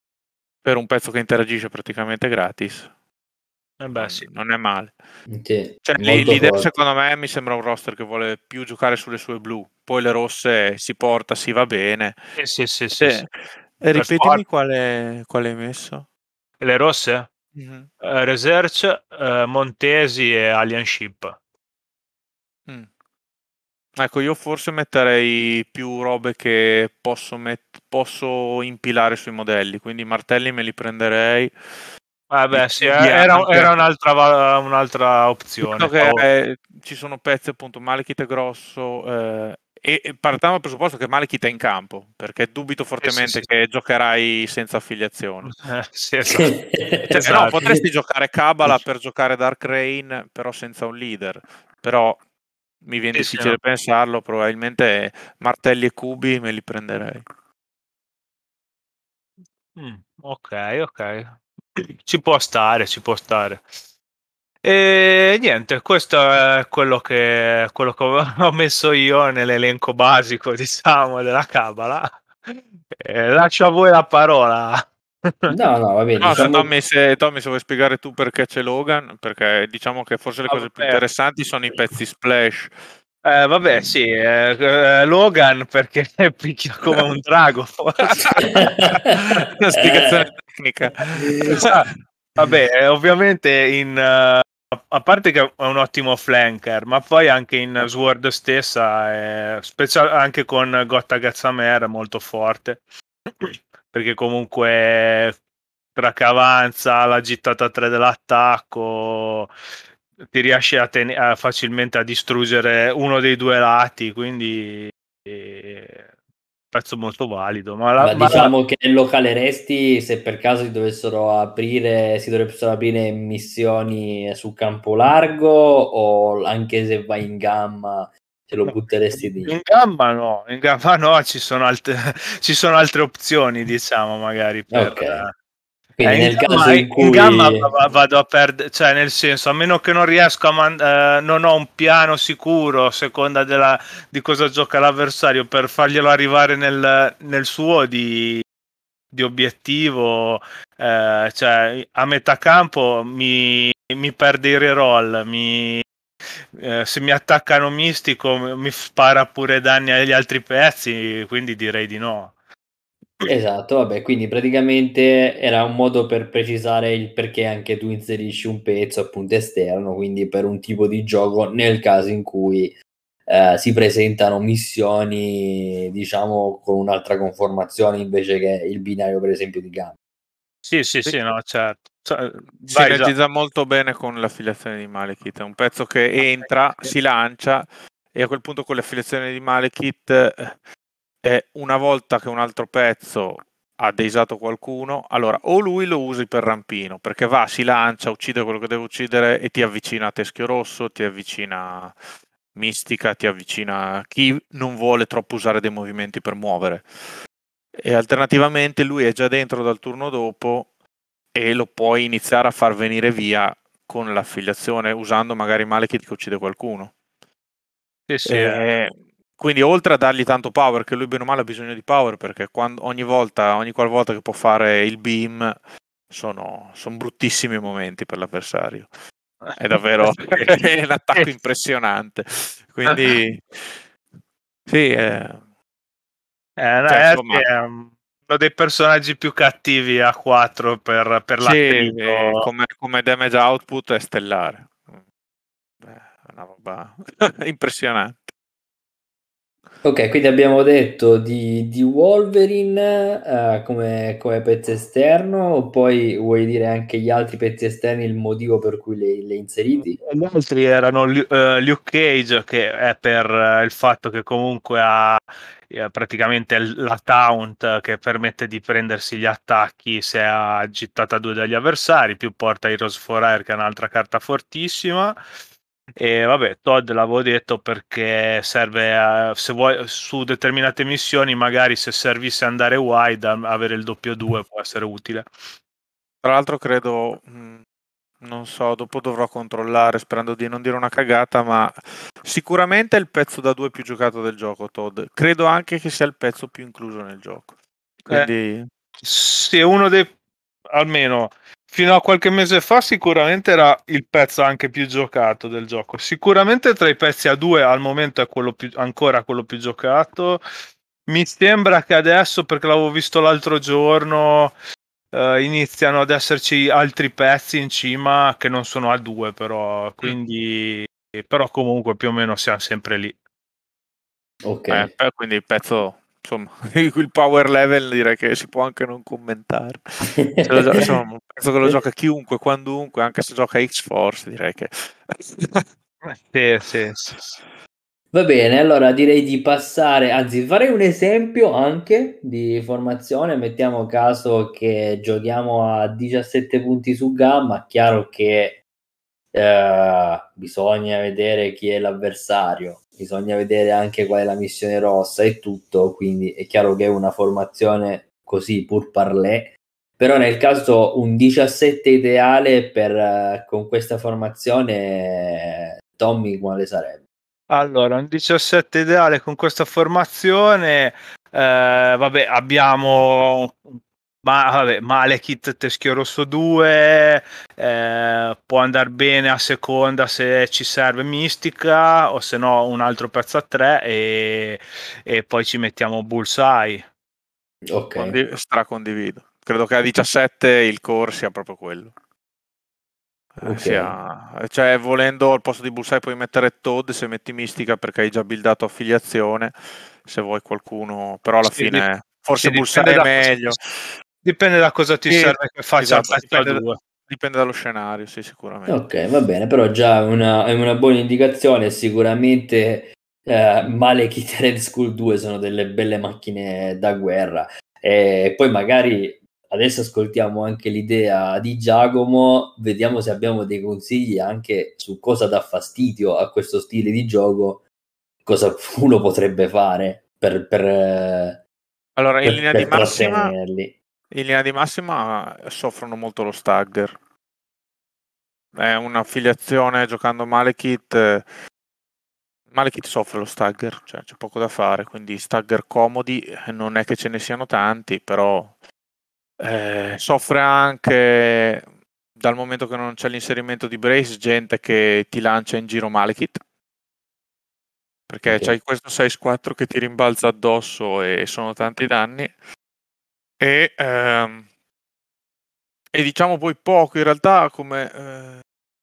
per un pezzo che interagisce praticamente gratis. Eh beh, sì. Non è male. Sì, cioè, l'idea secondo me mi sembra un roster che vuole più giocare sulle sue blu, poi le rosse si porta, si va bene. Sì, sì, sì. sì, sì. Ripetimi quale, quale hai messo le rosse? Mm-hmm. Uh, Research, uh, Montesi e Alien Ship. Mm. Ecco, io forse metterei più robe che posso, met- posso impilare sui modelli, quindi i martelli me li prenderei. Vabbè, sì, era, era un'altra, un'altra, opzione. Che, eh, ci sono pezzi appunto, Malekith è grosso eh, e, partiamo dal presupposto che Malekith è in campo, perché dubito fortemente sì, sì, che sì. giocherai senza affiliazione. Eh, sì, esatto. cioè, esatto. No, potresti giocare Kabbalah per giocare Dark Rain, però senza un leader. Però mi viene difficile sì, no. pensarlo, probabilmente martelli e cubi me li prenderei. Mm, ok, ok. Ci può stare, ci può stare. E niente, questo è quello che, quello che ho messo io nell'elenco basico, diciamo, della Cabala. E lascio a voi la parola. No, no, va bene. No, diciamo... Tommy, se, Tommy, se vuoi spiegare tu perché c'è Logan, perché diciamo che forse le cose vabbè. più interessanti sono i pezzi splash. Eh, vabbè, sì, eh, eh, Logan perché picchia come un drago. Una spiegazione tecnica. vabbè, ovviamente in, uh, a parte che è un ottimo flanker, ma poi anche in Sword stessa, special, anche con Gotta Gazzamer, è molto forte. Perché comunque tra che avanza la gittata 3 dell'attacco ti riesce a ten- a facilmente a distruggere uno dei due lati quindi eh, pezzo molto valido ma, la, ma, ma diciamo la... che nel locale resti se per caso si dovessero aprire si dovessero aprire missioni su campo largo o anche se vai in gamma te lo butteresti lì. In gamma no, in gamma no, ci sono, altre, ci sono altre opzioni, diciamo, magari per... Okay. Eh, in, gamma, in, cui... in, gamma, vado a perdere, cioè nel senso, a meno che non riesco a man- eh, non ho un piano sicuro a seconda della, di cosa gioca l'avversario per farglielo arrivare nel, nel suo di, di obiettivo, eh, cioè a metà campo mi, mi perde i reroll, mi, eh, se mi attaccano mistico mi spara pure danni agli altri pezzi, quindi direi di no. Esatto, vabbè, quindi praticamente era un modo per precisare il perché anche tu inserisci un pezzo appunto esterno, quindi per un tipo di gioco nel caso in cui eh, si presentano missioni, diciamo, con un'altra conformazione invece che il binario, per esempio, di gamma. Sì, sì, sì, no, certo. Cioè, Sinergizza molto bene con l'affiliazione di Malekith. È un pezzo che entra, si lancia e a quel punto con l'affiliazione di Malekith, eh, una volta che un altro pezzo ha deisato qualcuno, allora o lui lo usi per rampino, perché va, si lancia, uccide quello che deve uccidere e ti avvicina a Teschio Rosso, ti avvicina Mistica, ti avvicina a chi non vuole troppo usare dei movimenti per muovere e alternativamente lui è già dentro dal turno dopo e lo puoi iniziare a far venire via con l'affiliazione usando magari Malekith che uccide qualcuno. Sì, sì. Eh, quindi oltre a dargli tanto power, che lui bene o male ha bisogno di power, perché quando, ogni volta, ogni qualvolta che può fare il beam, sono, sono bruttissimi momenti per l'avversario. È davvero è un attacco impressionante. Quindi sì, eh, eh, cioè, insomma... è uno dei personaggi più cattivi a 4 per, per sì, eh, come, come, damage output è stellare. Beh, è una roba impressionante. Ok, quindi abbiamo detto di, di Wolverine uh, come, come, pezzo esterno, poi vuoi dire anche gli altri pezzi esterni, il motivo per cui li hai inseriti? Gli altri erano uh, Luke Cage, che è per uh, il fatto che comunque ha praticamente la taunt che permette di prendersi gli attacchi se ha gittata due dagli avversari, più porta Heroes for Air che è un'altra carta fortissima. E vabbè, Todd l'avevo detto perché serve a, se vuoi su determinate missioni, magari se servisse andare wide, avere il doppio 2 può essere utile. Tra l'altro, credo non so, dopo dovrò controllare sperando di non dire una cagata, ma sicuramente è il pezzo da due più giocato del gioco, Todd. Credo anche che sia il pezzo più incluso nel gioco. Quindi... Eh, sì, uno dei... almeno fino a qualche mese fa sicuramente era il pezzo anche più giocato del gioco. Sicuramente tra i pezzi a due al momento è quello più, ancora quello più giocato. Mi sembra che adesso, perché l'avevo visto l'altro giorno, uh, iniziano ad esserci altri pezzi in cima che non sono a due, però, quindi, mm. però comunque più o meno siamo sempre lì. Ok. Eh, quindi il pezzo, insomma, il power level direi che si può anche non commentare. Se lo gio- insomma, pezzo che lo gioca chiunque, quandunque, anche se gioca X-Force, direi che... Sì, sì, sì. Va bene, allora direi di passare, anzi farei un esempio anche di formazione, mettiamo caso che giochiamo a 17 punti su gamma, chiaro che eh, bisogna vedere chi è l'avversario, bisogna vedere anche qual è la missione rossa e tutto, quindi è chiaro che è una formazione così pur parlé, però nel caso un 17 ideale per, eh, con questa formazione, Tommy quale sarebbe? Allora, un 17 ideale con questa formazione, eh, vabbè, abbiamo ma, vabbè, Malekith Teschio Rosso 2, eh, può andare bene a seconda se ci serve Mistica o se no un altro pezzo a 3 e, e poi ci mettiamo Bullseye. Ok. Condiv- stracondivido. Credo che a 17 il core sia proprio quello. Eh, Ok. sia- cioè, volendo al posto di Bullseye puoi mettere Todd se metti Mistica perché hai già buildato affiliazione. Se vuoi qualcuno, però alla Sì, fine forse Bullseye è meglio. Dipende da cosa ti Sì, serve che faccia esatto, dipende da- 2. Dipende dallo scenario, sì, sicuramente. Ok, va bene, però già è una, è una buona indicazione. Sicuramente eh, Malekith e Red Skull 2 sono delle belle macchine da guerra. E poi magari adesso ascoltiamo anche l'idea di Giacomo, vediamo se abbiamo dei consigli anche su cosa dà fastidio a questo stile di gioco, cosa uno potrebbe fare per, per, eh, Allora, in linea per di massima, trattenerli. In linea di massima eh, soffrono molto lo stagger. È un'affiliazione giocando Malekith. eh, Malekith soffre lo stagger, cioè c'è poco da fare, quindi stagger comodi eh, non è che ce ne siano tanti, però eh, soffre anche dal momento che non c'è l'inserimento di Brace, gente che ti lancia in giro Malekith. Perché Ok. c'hai questo 6-4 che ti rimbalza addosso e sono tanti danni. E, ehm, e diciamo poi poco, in realtà come eh,